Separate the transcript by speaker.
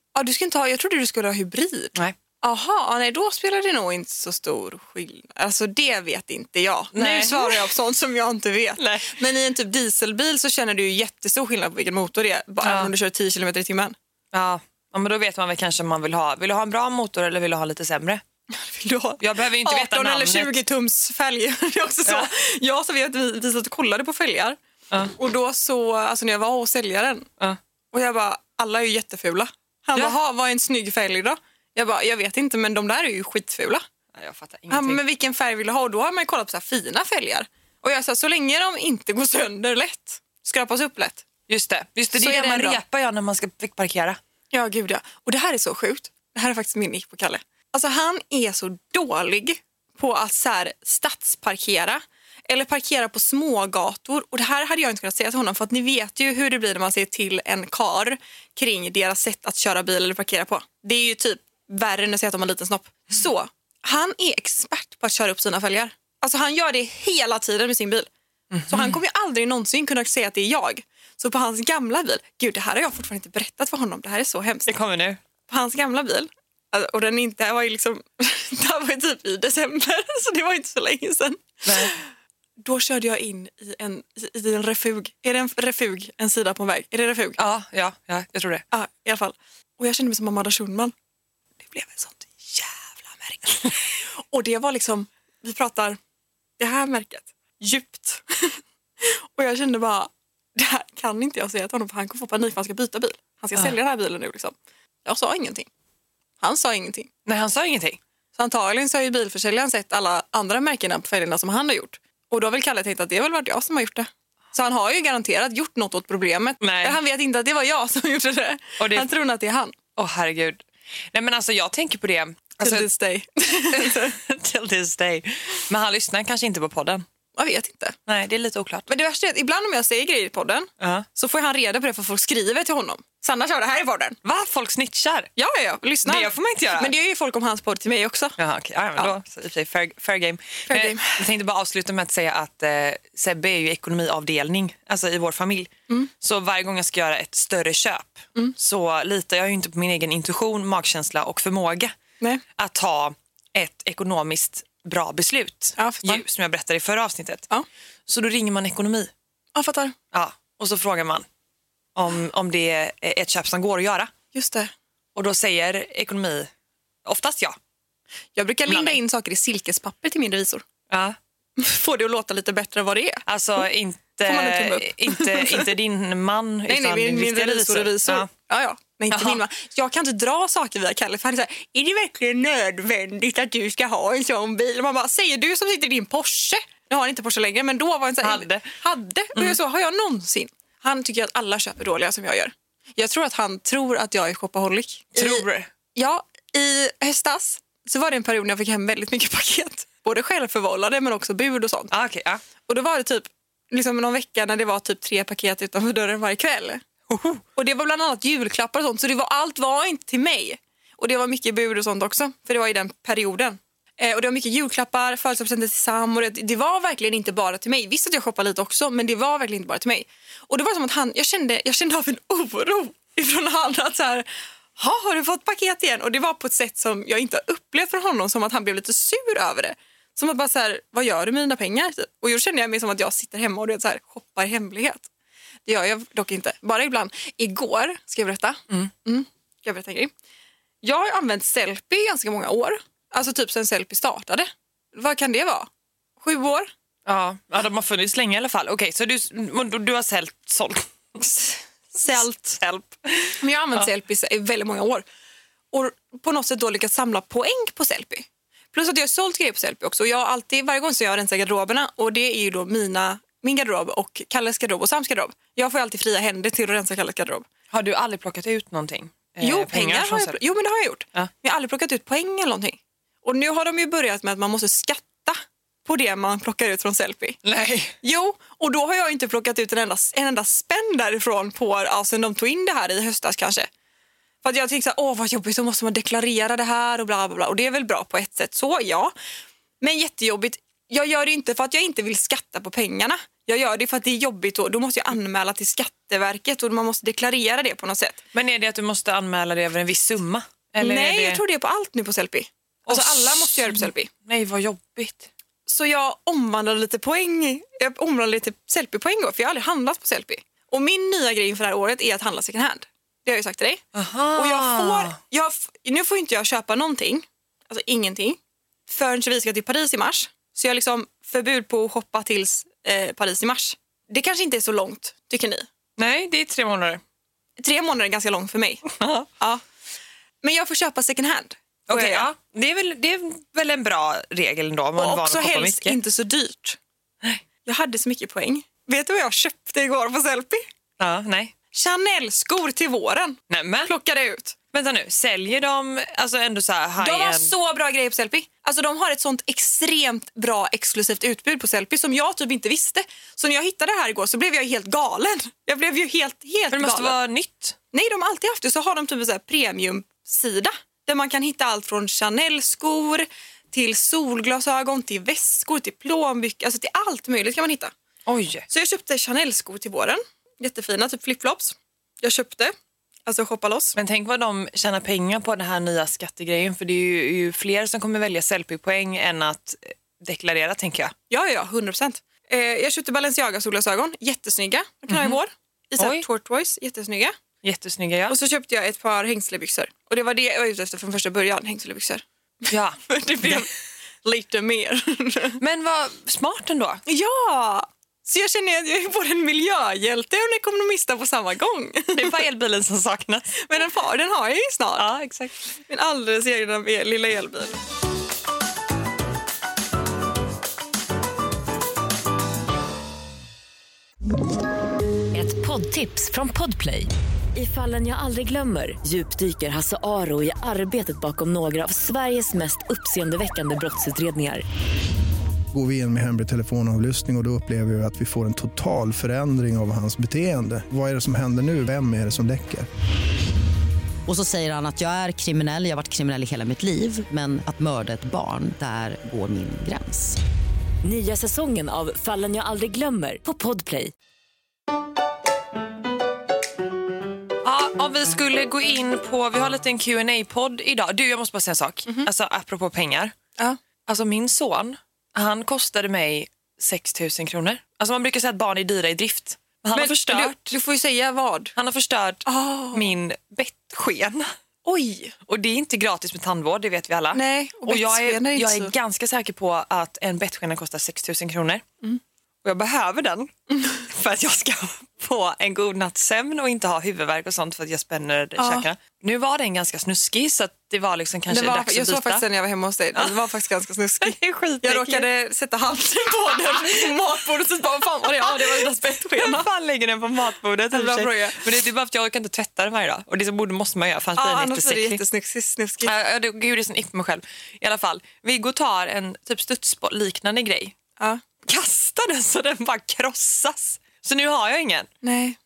Speaker 1: Ja, du ska inte ha, jag trodde du skulle ha hybrid.
Speaker 2: Nej.
Speaker 1: Aha, ja, nej då spelar det nog inte så stor skillnad. Alltså det vet inte jag.
Speaker 2: Nej.
Speaker 1: Nu svarar jag på sånt som jag inte vet.
Speaker 2: Nej.
Speaker 1: Men i en typ dieselbil så känner du ju jättestor skillnad på vilken motor det är, bara
Speaker 2: Ja.
Speaker 1: även om du kör 10 km i timmen.
Speaker 2: Ja, Ja, men då vet man väl kanske om man vill ha. Vill du ha en bra motor eller vill du ha lite sämre?
Speaker 1: Vill du ha
Speaker 2: Jag behöver ju inte
Speaker 1: 18
Speaker 2: veta
Speaker 1: eller
Speaker 2: namnet.
Speaker 1: 20 tums fälg. Det är också så.
Speaker 2: Ja.
Speaker 1: Jag som vet vi, vi satt och kollade på fälgar
Speaker 2: Ja.
Speaker 1: och då så, alltså när jag var hos säljaren
Speaker 2: Ja.
Speaker 1: och jag bara, alla är ju jättefula. Han
Speaker 2: Ja.
Speaker 1: bara, "Ha, vad är en snygg fälg då? Jag bara, jag vet inte men de där är ju skitfula.
Speaker 2: Nej, Jag fattar
Speaker 1: Han bara,
Speaker 2: ingenting.
Speaker 1: men vilken färg vill du ha? Och då har man ju kollat på så här fina fälgar. Och jag sa, så länge de inte går sönder lätt, skrapas upp lätt.
Speaker 2: Just det, Just det,
Speaker 1: Så
Speaker 2: det
Speaker 1: är
Speaker 2: är det
Speaker 1: den
Speaker 2: man
Speaker 1: bra.
Speaker 2: repar ja, när man ska parkera.
Speaker 1: Ja, gud ja. Och det här är så sjukt. Det här är faktiskt min nick på Kalle. Alltså han är så dålig på att så här, stadsparkera eller parkera på smågator. Och det här hade jag inte kunnat säga till honom för att ni vet ju hur det blir när man säger till en kar kring deras sätt att köra bil eller parkera på. Det är ju typ värre än att säga att de har en liten snopp. Så, han är expert på att köra upp sina fälgar. Alltså han gör det hela tiden med sin bil. Så han kommer ju aldrig någonsin kunna säga att det är jag. Så på hans gamla bil, gud det här har jag fortfarande inte berättat för honom, det här är så hemskt.
Speaker 2: kommer nu.
Speaker 1: På hans gamla bil, alltså, och den inte, det här var ju liksom, det här var ju typ i december, så det var inte så länge sedan.
Speaker 2: Nej.
Speaker 1: Då körde jag in i en, i- i en refug, är det en refug, en sida på en väg? Är det refug? Ja,
Speaker 2: Ja, ja, ja, jag tror det.
Speaker 1: i alla fall. Och jag kände mig som Amanda Schulman. Det blev ett sånt jävla märke. och det var liksom, vi pratar det här märket djupt. och jag kände bara, det här kan inte jag säga till honom för han kommer få panik för han ska byta bil. Han ska sälja den här bilen nu liksom. Jag sa ingenting. Han sa ingenting.
Speaker 2: Nej, han sa ingenting.
Speaker 1: Så antagligen så har ju bilförsäljaren sett alla andra märkena på fälgarna som han har gjort. Och då har väl Kalle tänkt att det har väl varit jag som har gjort det. Så han har ju garanterat gjort något åt problemet.
Speaker 2: Nej.
Speaker 1: Han vet inte att det var jag som gjorde det.
Speaker 2: Och det-
Speaker 1: Han tror nog att det är han.
Speaker 2: Åh herregud. Nej men alltså jag tänker på det.
Speaker 1: Alltså...
Speaker 2: Alltså,
Speaker 1: Till this day.
Speaker 2: till this day. Men han lyssnar kanske inte på podden.
Speaker 1: jag vet inte.
Speaker 2: Nej, det är lite oklart.
Speaker 1: Men det värsta är att ibland om jag säger grejer i podden
Speaker 2: Ja.
Speaker 1: så får han reda på det för folk skriver till honom. Sanna sa det här i podden.
Speaker 2: Va? Folk snitchar?
Speaker 1: Ja, ja, ja. Lyssna.
Speaker 2: Det får man inte göra.
Speaker 1: Men det gör ju folk om hans podd till mig också.
Speaker 2: Jaha, okej. Ja, men
Speaker 1: Ja.
Speaker 2: då, så i och för sig, fair, fair game.
Speaker 1: Fair game.
Speaker 2: Jag tänkte bara avsluta med att säga att eh, Sebbe är ju ekonomiavdelning alltså i vår familj.
Speaker 1: Mm.
Speaker 2: Så varje gång jag ska göra ett större köp så litar jag ju inte på min egen intuition, magkänsla och förmåga
Speaker 1: Nej.
Speaker 2: att ta ett ekonomiskt bra beslut.
Speaker 1: Ja, fattar.
Speaker 2: ju, som jag berättade i förra avsnittet.
Speaker 1: Ja.
Speaker 2: Så då ringer man ekonomi
Speaker 1: Jag fattar.
Speaker 2: ja, och så frågar man om, om det är ett köp som går att göra.
Speaker 1: Just det.
Speaker 2: Och då säger ekonomi oftast ja.
Speaker 1: Jag brukar
Speaker 2: Blandning.
Speaker 1: linda in saker i silkespapper till min revisor.
Speaker 2: ja.
Speaker 1: Får det att låta lite bättre än vad det är.
Speaker 2: Alltså inte,
Speaker 1: Mm. Får man en tumme upp?
Speaker 2: inte, inte din man
Speaker 1: Nej, nej,
Speaker 2: utan
Speaker 1: min,
Speaker 2: din
Speaker 1: min
Speaker 2: riktiga
Speaker 1: revisor. revisor.
Speaker 2: Ja.
Speaker 1: Ja. Ja, Nej, inte
Speaker 2: Jaha.
Speaker 1: min man. Jag kan inte dra saker via Kalle för han är så här, är det verkligen nödvändigt att du ska ha en sån bil? Och man bara, säger du som sitter i din Porsche? Nu har han inte Porsche längre men då var han så här,
Speaker 2: Hade. Mm.
Speaker 1: Hade? Och jag så, har jag någonsin? Han tycker att alla köper dåliga som jag gör. Jag tror att han tror att jag är shopaholic.
Speaker 2: Tror.
Speaker 1: Ja, i höstas så var det en period när jag fick hem väldigt mycket paket. Både självförvållade men också bud och sånt.
Speaker 2: Ah, okej, ja.
Speaker 1: Och då var det typ liksom någon vecka när det var typ tre paket utanför dörren varje kväll. Och det var bland annat julklappar och sånt, så det var, allt var inte till mig. Och det var mycket bud och sånt också, för det var i den perioden. Eh, och det var mycket julklappar, födelsedagspresenter till Sam och det, det var verkligen inte bara till mig. Visst att jag shoppade lite också, men det var verkligen inte bara till mig. Och det var som att han, jag kände, jag kände av en oro ifrån han att så här, "Ha, har du fått paket igen? Och det var på ett sätt som jag inte har upplevt från honom, som att han blev lite sur över det. Som att bara så här, vad gör du med dina pengar? Typ. Och då kände jag mig som att jag sitter hemma och du vet, så här, shoppar i hemlighet. Det gör jag dock inte, bara ibland. Igår, ska jag berätta? Mm. Ska jag berätta en grej? Jag har ju använt Sellpy i ganska många år. Alltså typ sen Sellpy startade. Vad kan det vara? Sju år?
Speaker 2: Ja. ja, de har funnits länge i alla fall. Okej, så du, men du- du har säljt, sålt?
Speaker 1: Sält.
Speaker 2: Hjälp.
Speaker 1: Men jag har använt Sellpy i väldigt många år. Och på något sätt då lyckats samla poäng på Sellpy. Plus att jag har sålt grejer på Sellpy också. Och jag har alltid, varje gång så jag rensar garderoberna och det är ju då mina, min garderob och Kalles garderob och Sams garderob. Jag får ju alltid fria händer till att rensa Kalles garderob.
Speaker 2: Har du aldrig plockat ut någonting? Eh,
Speaker 1: Jo, pengar,
Speaker 2: från
Speaker 1: har jag,
Speaker 2: Sebbe?
Speaker 1: jo, men det har jag gjort.
Speaker 2: Ja.
Speaker 1: Men jag har aldrig plockat ut poäng eller någonting. Och nu har de ju börjat med att man måste skatta på det man plockar ut från Sellpy.
Speaker 2: Nej.
Speaker 1: Jo, och då har jag inte plockat ut en enda, en enda spänn därifrån på ja, sen de tog in det här i höstas kanske. För att jag tänkte så här, åh vad jobbigt, då måste man deklarera det här och bla bla bla. Och det är väl bra på ett sätt, så ja. Men jättejobbigt. Jag gör det inte för att jag inte vill skatta på pengarna. Jag gör det för att det är jobbigt och då måste jag anmäla till Skatteverket och man måste deklarera det på något sätt.
Speaker 2: Men är det att du måste anmäla dig över en viss summa? Eller
Speaker 1: Nej,
Speaker 2: är det...
Speaker 1: jag tror det är på allt nu på Sellpy. Alltså
Speaker 2: Åh,
Speaker 1: alla måste göra det på Sellpy.
Speaker 2: Nej, vad jobbigt.
Speaker 1: Så jag omvandlade lite poäng. Jag omvandlade lite Sellpy-poäng då, för jag har aldrig handlat på Sellpy. Och min nya grej inför det här året är att handla second hand. Det har jag ju sagt till dig.
Speaker 2: Aha.
Speaker 1: Och jag
Speaker 2: Ah.
Speaker 1: får, jag, f- nu får inte jag köpa någonting, alltså ingenting, förrän vi ska till Paris i mars. Så jag har liksom förbud på att shoppa tills eh, Paris i mars. Det kanske inte är så långt, tycker ni?
Speaker 2: Nej, det är tre månader.
Speaker 1: Tre månader är ganska långt för mig.
Speaker 2: Ja.
Speaker 1: ja. Men jag får köpa second hand. får
Speaker 2: Okej,
Speaker 1: jag göra.
Speaker 2: ja. det, är väl, det är väl en bra regel ändå. Om man är
Speaker 1: Och
Speaker 2: van
Speaker 1: också
Speaker 2: att shoppa
Speaker 1: helst
Speaker 2: mycket.
Speaker 1: inte så dyrt. Jag hade så mycket poäng. Vet du vad jag köpte igår på Sellpy?
Speaker 2: Ja, nej.
Speaker 1: Chanel-skor till våren
Speaker 2: Nej, men.
Speaker 1: plockade jag ut.
Speaker 2: Vänta nu, säljer de alltså ändå så här
Speaker 1: De har
Speaker 2: high-end?
Speaker 1: så bra grejer på Sellpy. Alltså de har ett sånt extremt bra exklusivt utbud på Sellpy som jag typ inte visste. Så när jag hittade det här igår så blev jag helt galen. Jag blev ju helt,
Speaker 2: Men
Speaker 1: helt
Speaker 2: det måste
Speaker 1: galen.
Speaker 2: vara nytt.
Speaker 1: Nej, de har alltid haft det. Så har de typ en så här premiumsida där man kan hitta allt från Chanel-skor till solglasögon, till väskor, till plånböcker, alltså till allt möjligt kan man hitta.
Speaker 2: Oj.
Speaker 1: Så jag köpte Chanel-skor till våren. Jättefina, typ flipflops. Jag köpte, alltså shoppa loss.
Speaker 2: Men tänk vad de tjänar pengar på den här nya skattegrejen för det är ju, ju fler som kommer välja selfiepoäng än att eh, deklarera tänker jag.
Speaker 1: Ja, ja, ja, 100 procent. Eh, jag köpte Balenciaga solglasögon, jättesnygga. De kan jag i vår. I så här
Speaker 2: Oj.
Speaker 1: tortoise, jättesnygga.
Speaker 2: Jättesnygga ja.
Speaker 1: Och så köpte jag ett par hängslebyxor. Och det var det jag var ute efter från första början, hängslebyxor.
Speaker 2: ja.
Speaker 1: Men det blev lite mer.
Speaker 2: Men vad smart ändå.
Speaker 1: ja! Så jag känner att jag är både en miljöhjälte och en ekonomista på samma gång.
Speaker 2: Det är bara elbilen som saknas.
Speaker 1: Men den, far, den har jag ju snart.
Speaker 2: Ja, exakt.
Speaker 1: Min alldeles egna el- lilla elbil.
Speaker 3: Ett poddtips från Podplay. I fallen jag aldrig glömmer djupdyker Hasse Aro i arbetet bakom några av Sveriges mest uppseendeväckande brottsutredningar.
Speaker 4: går vi in med hemlig telefonavlyssning och, och då upplever vi att vi får en total förändring av hans beteende. Vad är det som händer nu? Vem är det som läcker?
Speaker 5: Och så säger han att jag är kriminell, jag har varit kriminell i hela mitt liv men att mörda ett barn, där går min gräns.
Speaker 3: Nya säsongen av Fallen jag aldrig glömmer på Podplay.
Speaker 2: Ja, om vi skulle gå in på, vi har lite en qa podd idag. Du, jag måste bara säga en sak.
Speaker 1: Mhm.
Speaker 2: Alltså apropå pengar.
Speaker 1: Ja.
Speaker 2: Alltså min son, han kostade mig 6 000 kronor. Alltså man brukar säga att barn är dyra i drift. Men han har förstört,
Speaker 1: Du, du får ju säga vad.
Speaker 2: han har förstört
Speaker 1: Ah.
Speaker 2: min bettskena.
Speaker 1: Oj!
Speaker 2: Och det är inte gratis med tandvård, det vet vi alla.
Speaker 1: Nej, och
Speaker 2: och jag är,
Speaker 1: bettskena är inte
Speaker 2: jag
Speaker 1: så-
Speaker 2: är ganska säker på att en bettskena kostar 6 000 kronor.
Speaker 1: Mm.
Speaker 2: Och jag behöver den för att jag ska få en god natts sömn och inte ha huvudvärk och sånt för att jag spänner
Speaker 1: Ja.
Speaker 2: käkarna. Nu var den ganska snuskig så att det var liksom kanske
Speaker 1: Det var,
Speaker 2: dags
Speaker 1: jag
Speaker 2: att byta.
Speaker 1: såg faktiskt den när jag var hemma hos dig. Den var faktiskt ganska snuskig.
Speaker 2: Det är skitäckligt.
Speaker 1: Jag råkade sätta handen på den på matbordet och bara fan vad det, ja, det var deras
Speaker 2: Vem
Speaker 1: bettskena.
Speaker 2: fan lägger den på matbordet? i och för
Speaker 1: Bra
Speaker 2: sig?
Speaker 1: fråga.
Speaker 2: Men det är typ bara för att jag orkar inte tvätta den varje dag. Och det så borde, måste man göra för annars
Speaker 1: Ja,
Speaker 2: blir den
Speaker 1: annars är det
Speaker 2: jättesäcklig.
Speaker 1: jättesnuskigt. snuskigt.
Speaker 2: Ja, ja, det, gud, det är sån ick på mig själv. I alla fall, Viggo tar en typ studsboll liknande grej.
Speaker 1: Ja.
Speaker 2: Kastar den så den bara krossas. Så nu har jag ingen.
Speaker 1: Nej.